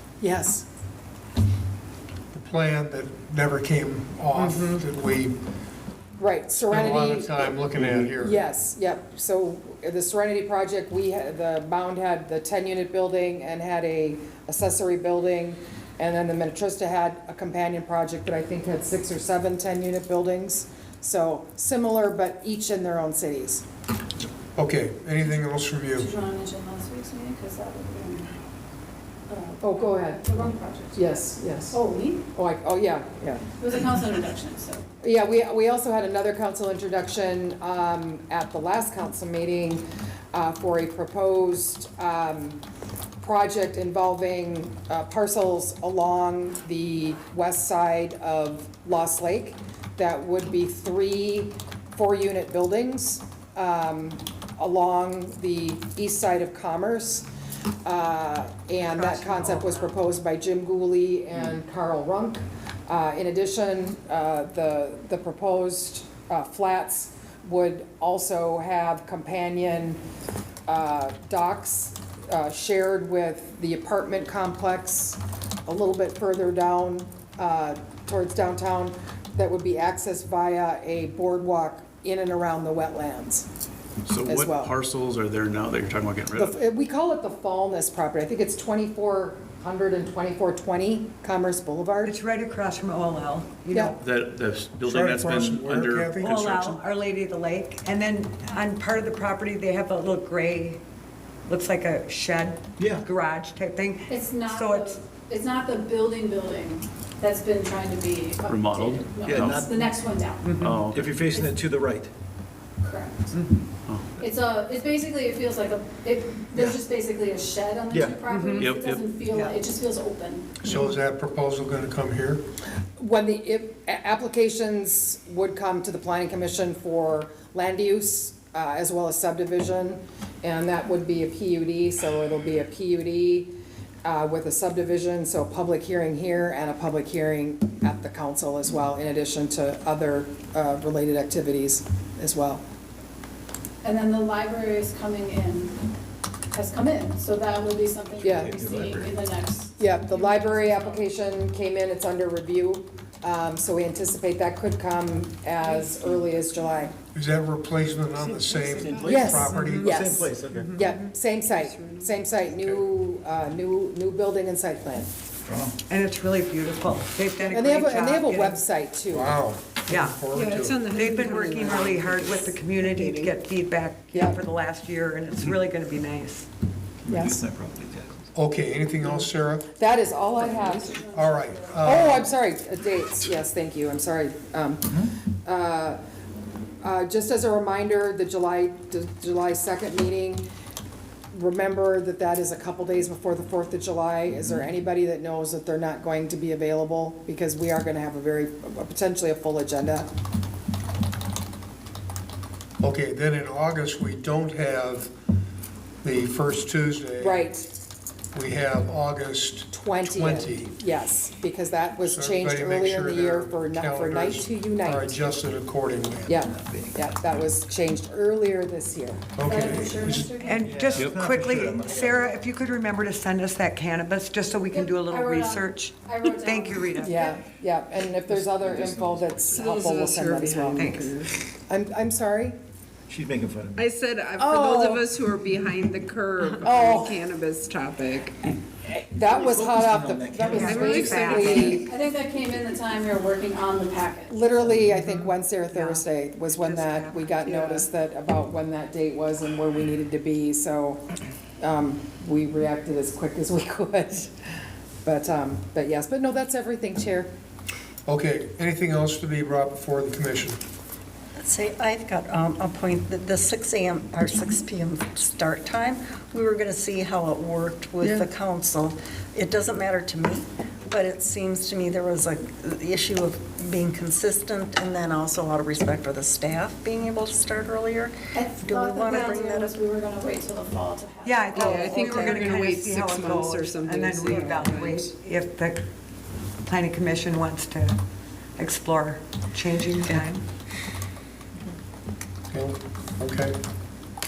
Yes, the plan that never came off, Mhm. that we right, spent a lot Serenity. of time looking at here. Yes, yep, so uh, the Serenity project, we, had the mound had the ten-unit building and had a accessory building, and then the Minnetrista had a companion project that I think had six or seven ten-unit buildings, so similar, but each in their own cities. Okay, anything else from you? Did you want to mention last week's meeting, because that would be, uh, Oh, go ahead. the wrong project. Yes, yes. Oh, we, Oh, I, oh, yeah, yeah. it was a council introduction, so. Yeah, we, we also had another council introduction um, at the last council meeting uh, for a proposed um, project involving uh, parcels along the west side of Lost Lake that would be three four-unit buildings um, along the east side of Commerce. Uh, And that concept was proposed by Jim Gooley and Carl Runk. Uh, In addition, uh, the, the proposed uh, flats would also have companion uh, docks uh, shared with the apartment complex a little bit further down uh, towards downtown that would be accessed via a boardwalk in and around the wetlands. So as what well. parcels are there now that you're talking about getting rid of? The- We call it the Fallness property. I think it's 2400 and 2420 Commerce Boulevard. It's right across from OLL, you Yeah. know, That, the building Sorry, that's Carson, been where, under Kathy? OLL, construction? Our Lady of the Lake. And then on part of the property, they have a little gray, looks like a shed. Yeah. Garage type thing. It's not, So the- it's, it's not the building building that's been trying to be. updated. Remodeled? No, Yeah, It's not- the next one down, Oh, If okay. you're facing it to the right. correct. Oh. It's a, it's basically, it feels like a, it, there's just basically a shed on the Yeah. two properties. Yep, It yep. doesn't feel, Yeah. like it just feels open. So is that proposal gonna come here? When the, if, a- applications would come to the planning commission for land use, uh, as well as subdivision, and that would be a PUD, so it'll be a PUD, uh, with a subdivision, so a public hearing here and a public hearing at the council as well, in addition to other, uh, related activities as well. And then the library is coming in, has come in, so that will be something Yeah. we'll be seeing in the next. Yeah, the library application came in, it's under review, um, so we anticipate that could come as early as July. Is that replacement on the same property? Yes. Yes. okay. Yep, same site, same site, new, uh, new, new building and site plan. and it's really beautiful. They've done a And they have, great job. a- and they have a getting- website too. Wow. Yeah. Forward to it. They've been working really hard with the community to get feedback you know, for the last year, and it's really going to be nice. Yes, my property taxes. Okay, anything else, Sarah? that is all I have. All right. uh, Oh, I'm sorry, uh, dates, yes, thank you, I'm sorry. Um, Mm-hmm. uh, uh, Just as a reminder, the July, the July 2nd meeting, remember that that is a couple days before the 4th of July. Is Mm-hmm. there anybody that knows that they're not going to be available? Because we are going to have a very, potentially a full agenda. Okay, then in August, we don't have the first Tuesday. Right, We have August 20th, twenty. yes, because that was So changed everybody make earlier in sure the year their for, ni- for night calendars to Are unite. adjusted accordingly. Yeah, yeah, that was changed earlier this year. Okay. Is that for sure, is- Mr. And just quickly, Sarah, if you could remember to send us that cannabis, just so we can do a Yep, I little wrote down- research. I wrote down. Thank you, Rita. Yeah, yeah, and if there's other info that's helpful, we'll send that as well. Thanks. I'm, I'm sorry? She's making fun of me. I said, uh, for those of Oh. us who are behind the curve Oh. on the cannabis topic. That was hot off the, that was Yeah, really fast. basically, I think that came in the time we were working on the packet. literally, I think Wednesday or Thursday was when Just that, we got notice that, about when that date was and where we needed to be, so, um, we reacted as quick as we could. But, um, but yes, but no, that's everything, Chair. Okay, anything else to be brought before the commission? Say, I've got um, a point, that the 6 AM, or 6 PM start time, we were going to see how it worked with the council. It doesn't matter to me, but it seems to me there was a, the issue of being consistent and then also a lot of respect for the staff being able to start earlier. I Do we thought the wanna plan bring that was we were gonna wait till the fall to have. Yeah, I Yeah, thought, I we think were we're gonna gonna kind of wait see how six it months or goes, and something, then see what happens. reevaluate if the planning commission wants to explore changing time. Okay.